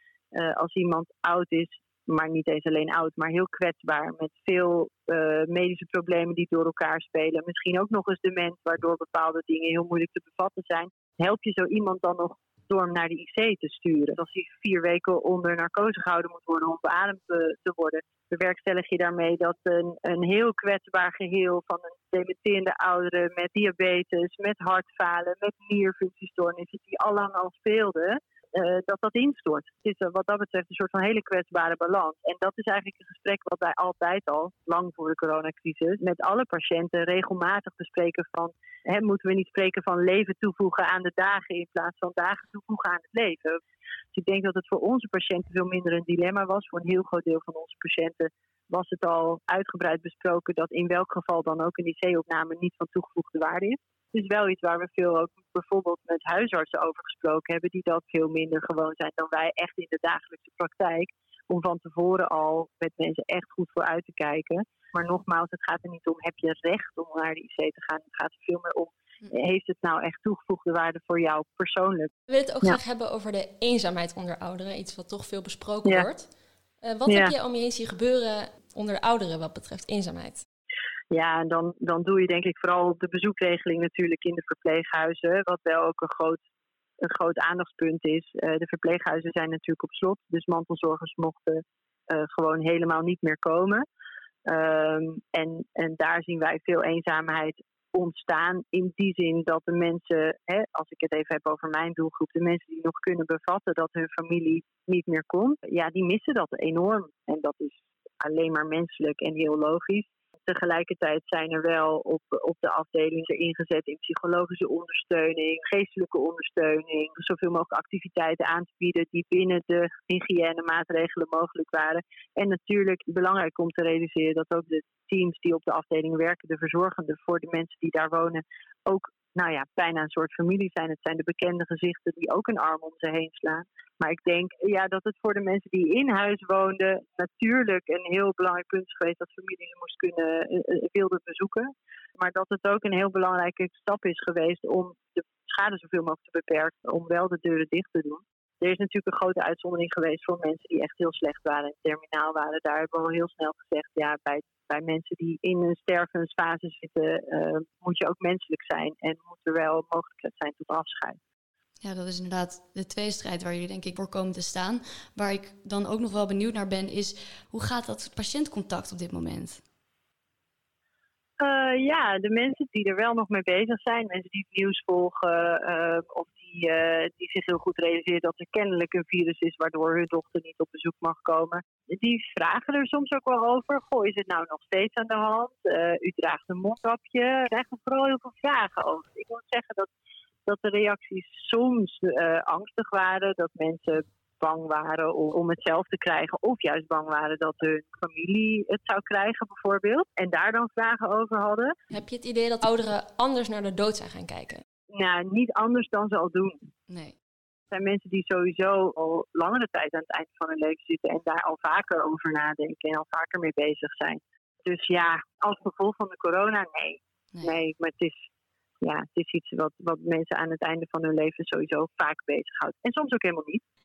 Uh, als iemand oud is, maar niet eens alleen oud, maar heel kwetsbaar. Met veel uh, medische problemen die door elkaar spelen. Misschien ook nog eens dement, waardoor bepaalde dingen heel moeilijk te bevatten zijn. Help je zo iemand dan nog door hem naar de IC te sturen? Als hij vier weken onder narcose gehouden moet worden om beademd te, te worden, bewerkstellig je daarmee dat een, een heel kwetsbaar geheel van een dementerende ouderen met diabetes, met hartfalen, met nierfunctiestoornissen, die allang al speelden, uh, dat dat instort. Het is uh, wat dat betreft een soort van hele kwetsbare balans. En dat is eigenlijk een gesprek wat wij altijd al, lang voor de coronacrisis, met alle patiënten regelmatig bespreken van, hè, moeten we niet spreken van leven toevoegen aan de dagen in plaats van dagen toevoegen aan het leven. Dus ik denk dat het voor onze patiënten veel minder een dilemma was. Voor een heel groot deel van onze patiënten was het al uitgebreid besproken dat in welk geval dan ook een IC-opname niet van toegevoegde waarde is is wel iets waar we veel ook bijvoorbeeld met huisartsen over gesproken hebben, die dat veel minder gewoon zijn dan wij echt in de dagelijkse praktijk. Om van tevoren al met mensen echt goed voor uit te kijken. Maar nogmaals, het gaat er niet om heb je recht om naar de IC te gaan. Het gaat er veel meer om heeft het nou echt toegevoegde waarde voor jou persoonlijk? We willen het ook ja. graag hebben over de eenzaamheid onder ouderen. Iets wat toch veel besproken ja. wordt. Uh, wat ja. heb je om je heen zien gebeuren onder ouderen wat betreft eenzaamheid? Ja, en dan, dan doe je denk ik vooral de bezoekregeling natuurlijk in de verpleeghuizen, wat wel ook een groot, een groot aandachtspunt is. Uh, de verpleeghuizen zijn natuurlijk op slot, dus mantelzorgers mochten uh, gewoon helemaal niet meer komen. Um, en, en daar zien wij veel eenzaamheid ontstaan. In die zin dat de mensen, hè, als ik het even heb over mijn doelgroep, de mensen die nog kunnen bevatten dat hun familie niet meer komt, ja, die missen dat enorm. En dat is alleen maar menselijk en heel logisch. Tegelijkertijd zijn er wel op, op de afdeling ingezet in psychologische ondersteuning, geestelijke ondersteuning, zoveel mogelijk activiteiten aan te bieden die binnen de hygiënemaatregelen mogelijk waren. En natuurlijk belangrijk om te realiseren dat ook de teams die op de afdeling werken, de verzorgenden voor de mensen die daar wonen, ook nou ja, bijna een soort familie zijn. Het zijn de bekende gezichten die ook een arm om ze heen slaan. Maar ik denk ja, dat het voor de mensen die in huis woonden natuurlijk een heel belangrijk punt is geweest dat familie ze moest kunnen uh, wilde bezoeken. Maar dat het ook een heel belangrijke stap is geweest om de schade zoveel mogelijk te beperken, om wel de deuren dicht te doen. Er is natuurlijk een grote uitzondering geweest voor mensen die echt heel slecht waren en terminaal waren. Daar hebben we al heel snel gezegd, ja, bij bij mensen die in een stervensfase zitten, uh, moet je ook menselijk zijn en moet er wel mogelijkheid zijn tot afscheid. Ja, dat is inderdaad de tweestrijd waar jullie denk ik voor komen te staan. Waar ik dan ook nog wel benieuwd naar ben, is hoe gaat dat patiëntcontact op dit moment? Uh, ja, de mensen die er wel nog mee bezig zijn, mensen die het nieuws volgen uh, of die, uh, die zich heel goed realiseren dat er kennelijk een virus is waardoor hun dochter niet op bezoek mag komen. Die vragen er soms ook wel over. Goh, is het nou nog steeds aan de hand? u draagt een mondkapje. Daar krijgen vooral heel veel vragen over. Ik moet zeggen dat, dat de reacties soms angstig waren, dat mensen bang waren om, om het zelf te krijgen, of juist bang waren dat hun familie het zou krijgen, bijvoorbeeld. En daar dan vragen over hadden. Heb je het idee dat ouderen anders naar de dood zijn gaan kijken? Nou, niet anders dan ze al doen. Nee. Er zijn mensen die sowieso al langere tijd aan het eind van hun leven zitten en daar al vaker over nadenken en al vaker mee bezig zijn. Dus ja, als gevolg van de corona, nee. Nee, nee maar het is, ja, het is iets wat, wat mensen aan het einde van hun leven sowieso vaak bezighoudt. En soms ook helemaal niet.